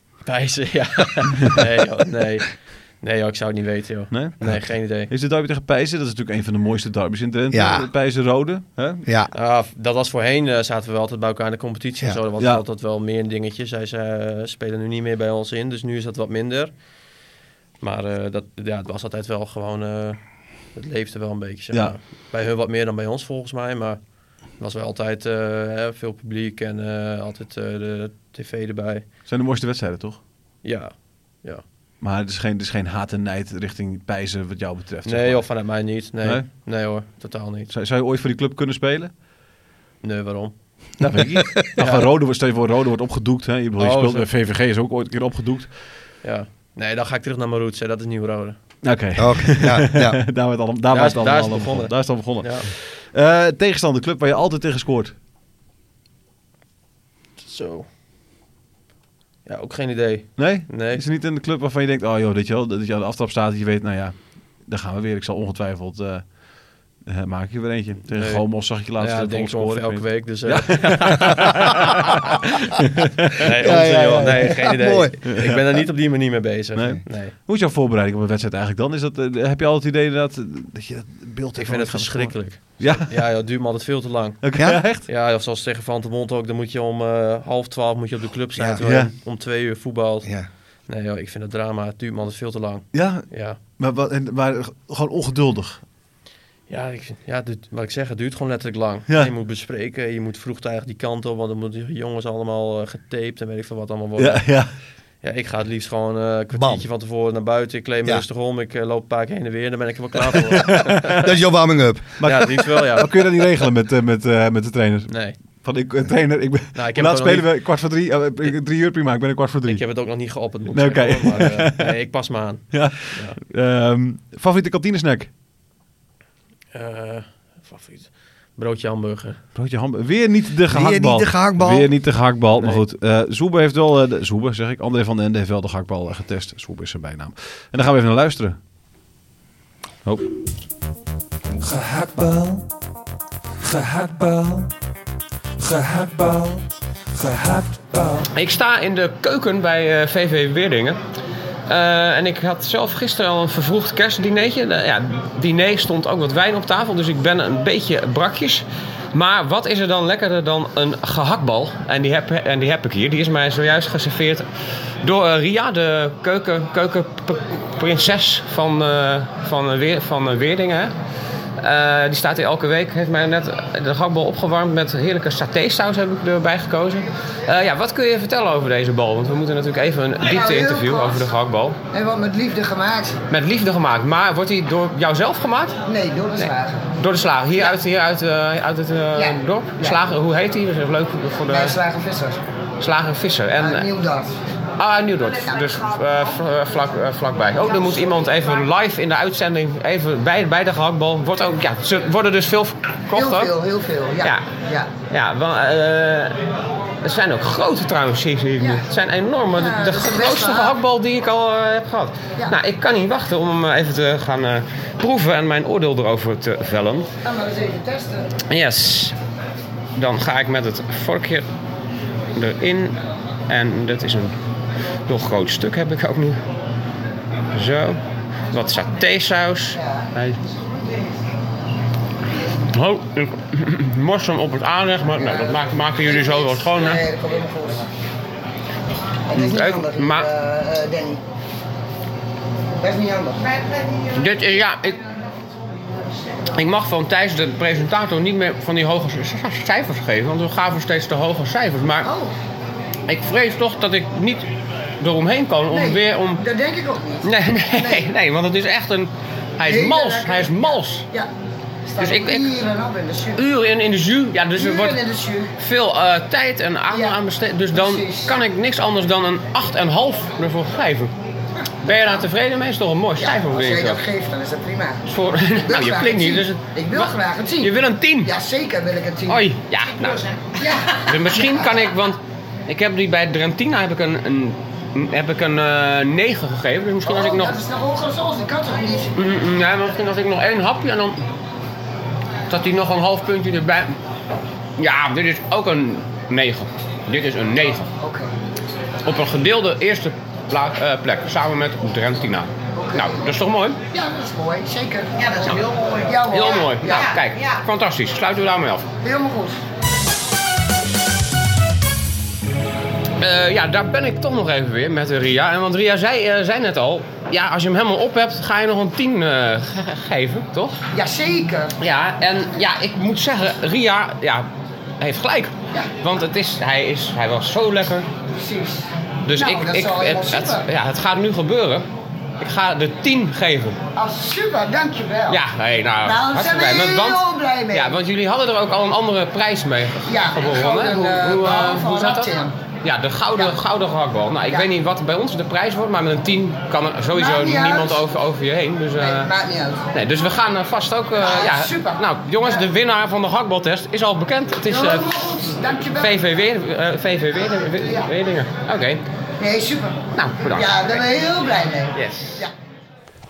Bij ze, ja. nee, joh, nee. Nee, joh, ik zou het niet weten, joh. Nee? Nee, geen idee. Is de derby tegen Pijzen? Dat is natuurlijk een van de mooiste derbies in Drenthe. Ja. Pijzen Rode. Hè? Ja. Ah, f- dat was voorheen, eh, zaten we wel altijd bij elkaar in de competitie en Ja. zo. Dat was Ja. altijd wel meer een dingetje. Zij ze, eh, spelen nu niet meer bij ons in, dus nu is dat wat minder. Maar eh, dat, ja, het was altijd wel gewoon... eh, het leefde wel een beetje, zeg Ja. maar. Bij hun wat meer dan bij ons, volgens mij. Maar het was wel altijd eh, hè, veel publiek en eh, altijd eh, de tv erbij. Zijn de mooiste wedstrijden, toch? Ja. Maar het is geen, het is geen haat en nijd richting Pijzen wat jou betreft. zeg Nee, maar. joh, vanuit mij niet. Nee. Nee? nee? hoor, totaal niet. Zou, zou je ooit voor die club kunnen spelen? Nee, waarom? Nou, weet ik niet. Nou, van Rode, wordt- stel je voor, Rode wordt opgedoekt. Hè? Je, bedoelt, je Oh, speelt zo. bij VVG, is ook ooit een keer opgedoekt. Ja. Nee, dan ga ik terug naar mijn roots. Hè. Dat is Nieuw-Rode. Oké. Oké. Ja, ja. daar werd allemaal, daar Oh, was Daar is- het allemaal daar is het allemaal begonnen. Daar is het al begonnen. Ja. Eh, tegenstander, club waar je altijd tegen scoort. Zo. Ja, ook geen idee. Nee? Nee. Is er niet in de club waarvan je denkt, oh joh, dat je, wel- dat je aan de aftrap staat, dat je weet, nou ja, daar gaan we weer. Ik zal ongetwijfeld, eh eh, maak ik er weer eentje. Tegen Nee. Gomos zag ik je Nou laatst ja, eh, dat denk ik goal ongeveer scoren. elke Ik week. Dus, eh. nee, Ja, onzin, ja, joh. ja. nee, geen idee. Mooi. Ik ben er niet op die manier mee bezig. Nee. Nee. weet- Hoe is jouw voorbereiding op een wedstrijd eigenlijk dan? Is dat, eh, heb je al het idee dat, dat je dat beeld Ik van vind gaat het verschrikkelijk. scoren? Ja? Ja, joh, het duurt me altijd veel te lang. Oké, Ja? echt? Ja, joh, zoals tegen Van der Mond ook. Dan moet je om eh, half twaalf moet je op de club zijn. Ja. terwijl je Ja. Om twee uur voetbal. ja. Nee, joh, ik vind het drama. Het duurt me altijd veel te lang. Ja, Ja, maar, wat- en- maar gewoon ongeduldig. ja, ik, vind- ja het duurt- wat ik zeg, het duurt gewoon letterlijk lang. Ja. Je moet bespreken. Je moet vroegtijdig die kant op. Want dan moeten die jongens allemaal eh, getaped en weet ik veel wat allemaal worden. Ja, ja. Ja, ik ga het liefst gewoon eh, een kwartiertje van tevoren naar buiten. Ik kleed me Ja. rustig om. Ik eh, loop een paar keer heen en weer. En dan ben ik er wel klaar voor. Dat is jouw warming-up. Maar- ja, het liefst wel, ja. Maar kun je dat niet regelen met, eh, met, eh, met de trainer? Nee. Van ik, eh, trainer, ik ben. Nou, Hoe laat ik heb, het ook nog spelen we kwart voor drie. eh, eh, drie uur prima, ik ben een kwart voor niet, drie. ik heb het ook nog niet geopperd. moet ik Nee, zeggen, oké. hoor, maar, eh, nee, ik pas me aan. Ja. Ehm, favoriete kantinesnack? Eh, favoriet. Broodje hamburger. Broodje hamburger. Weer niet de gehaktbal. niet de gehaktbal. Weer niet de gehaktbal. Maar Nee. goed, eh Zoebe heeft wel. eh, de- Zoebe zeg ik. André van den Ende heeft wel de gehaktbal eh, getest. Zoebe is zijn bijnaam. En dan gaan we even naar luisteren. Hoop. Gehaktbal. Gehaktbal. Gehaktbal. Gehaktbal. Ik sta in de keuken bij eh, VV Weerdingen. Eh, en ik had zelf gisteren al een vervroegd kerstdinertje. Nou ja, diner stond ook wat wijn op tafel, dus ik ben een beetje brakjes. Maar wat is er dan lekkerder dan een gehaktbal? En die heb, en die heb ik hier. Die is mij zojuist geserveerd door eh, Ria, de keuken, keukenprinses van, eh, van, eh, Weer- van eh, Weerdingen. hè. Eh, die staat hier elke week. Heeft mij net de gakbal opgewarmd met heerlijke satésaus heb ik erbij gekozen. Eh, ja, wat kun je vertellen over deze bal? Want we moeten natuurlijk even een diepte interview Nou, heel kort. over de gakbal. Hij wordt met liefde gemaakt. Met liefde gemaakt. Maar wordt die door jou zelf gemaakt? Nee, door de slager. Door de slager. Hier uit, hier uit, eh, uit het eh, Ja. dorp. Ja. Slager, hoe heet die? Dat is leuk voor Bij de slager Vissers. slager Visser. En, Uit eh, Nieuwdorp. Ah, nu dat. Dus eh, v- eh, vlak, eh, vlakbij. Ook dan moet iemand even live in de uitzending, even bij, bij de gehaktbal. Wordt ook, ja, ze worden dus veel verkocht Heel ook. veel, heel veel. Ja. Ja. ja. Ja, wel, eh, het zijn ook grote trouwens, zie ik nu. Ja. Het zijn enorme. Ja, de dat de is best grootste wel. gehaktbal die ik al eh, heb gehad. Ja. Nou, ik kan niet wachten om hem eh, even te gaan eh, proeven en mijn oordeel erover te vellen. Gaan we eens even testen. Yes. Dan ga ik met het vorkje erin. En dat is een nog groot stuk heb ik ook nu. Zo. Wat satésaus. Hij... Oh, ik mors hem op het aanleg, maar nou, dat maakt- maken jullie zo wel schoon, hè? Nee, dat komt helemaal goed. Het is niet Kijk, handig, maar- maar... Danny. Dat is niet handig. Dit is, ja, ik... Ik mag van Thijs, de presentator, niet meer van die hoge c- cijfers geven, want we gaven steeds te hoge cijfers. Maar Oh, Ik vrees toch dat ik niet eromheen kan om nee. weer om. Dat denk ik ook niet. Nee, nee, nee, want het is echt een. Hij is Hele mals, lekker. hij is mals. Ja. Dus Dus ik- ik- ik... Uren op in de zuur. Uren in, in de jus, ja, dus er Uren wordt in de zuur. veel eh, tijd en aandacht Ja, aan besteed. Dus dan precies. kan ik niks anders dan een 8,5 ervoor geven. Ben je daar tevreden mee? Is toch een mooi cijfer, Als vind jij ik dat. dat geeft, dan is dat prima. Voor, Ik wil nou, je graag klinkt een niet, dus tien. het- Ik wil Wacht, graag een 10. Je wil een 10? Jazeker wil ik een 10. Oei, ja, nou. Ja. Dus misschien kan ik, want ik heb die bij Drentina heb ik een, een, heb ik een eh 9 gegeven. Dus misschien als ik Oh, nog Dat is nog hoger zoals, dat kan toch niet? Mm, mm, Ja, maar misschien als ik nog één hapje en dan. dat hij nog een half puntje erbij. Ja, dit is ook een 9. Dit is een 9. Oké. Op een gedeelde eerste pla- eh, plek, samen met Drentina. Nou, dat is toch mooi? Ja, dat is mooi, zeker. Ja, dat is heel mooi. Heel mooi. Ja, nou, kijk, Ja, fantastisch. Sluiten we daarmee af. helemaal goed. Eh, ja, daar ben ik toch nog even weer met eh, Ria. En want Ria zei, eh, zei net al, ja, als je hem helemaal op hebt, ga je nog een 10 eh, ge- ge- geven, toch? Jazeker. Ja, en ja, ik moet zeggen, Ria ja, heeft gelijk. Ja. Want het is, hij, is, hij was zo lekker. Precies. Dus Nou, ik, dat ik, zal helemaal het, het- super. ja, het gaat nu gebeuren. Ik ga de 10 geven. Ah, super, dankjewel. Ja, hey, nou, Nou, daar hartstikke zijn we blij. heel blij mee. Ja, want jullie hadden er ook al een andere prijs mee ge- Ja, gewonnen. een gouden, hè? hoe, eh, hoe, eh, bal van hoe zat dat? Raptim. Ja, de gouden, Ja. gouden gehaktbal. Nou, ik Ja. weet niet wat bij ons de prijs wordt, maar met een 10 kan er sowieso Maakt niet niemand uit. over, over je heen. Dus, eh, Nee, maakt niet uit. Nee, dus we gaan eh, vast ook. eh, Ah, ja, super. Nou, jongens, Ja. de winnaar van de hakbaltest is al bekend. Het is eh, Helemaal goed, dankjewel. VV Weer- eh, VV Weer- Weer- Ja. Weerdingen. Oké, Nee, super. nou bedankt. Ja, daar ben ik heel blij mee. Yes. Ja.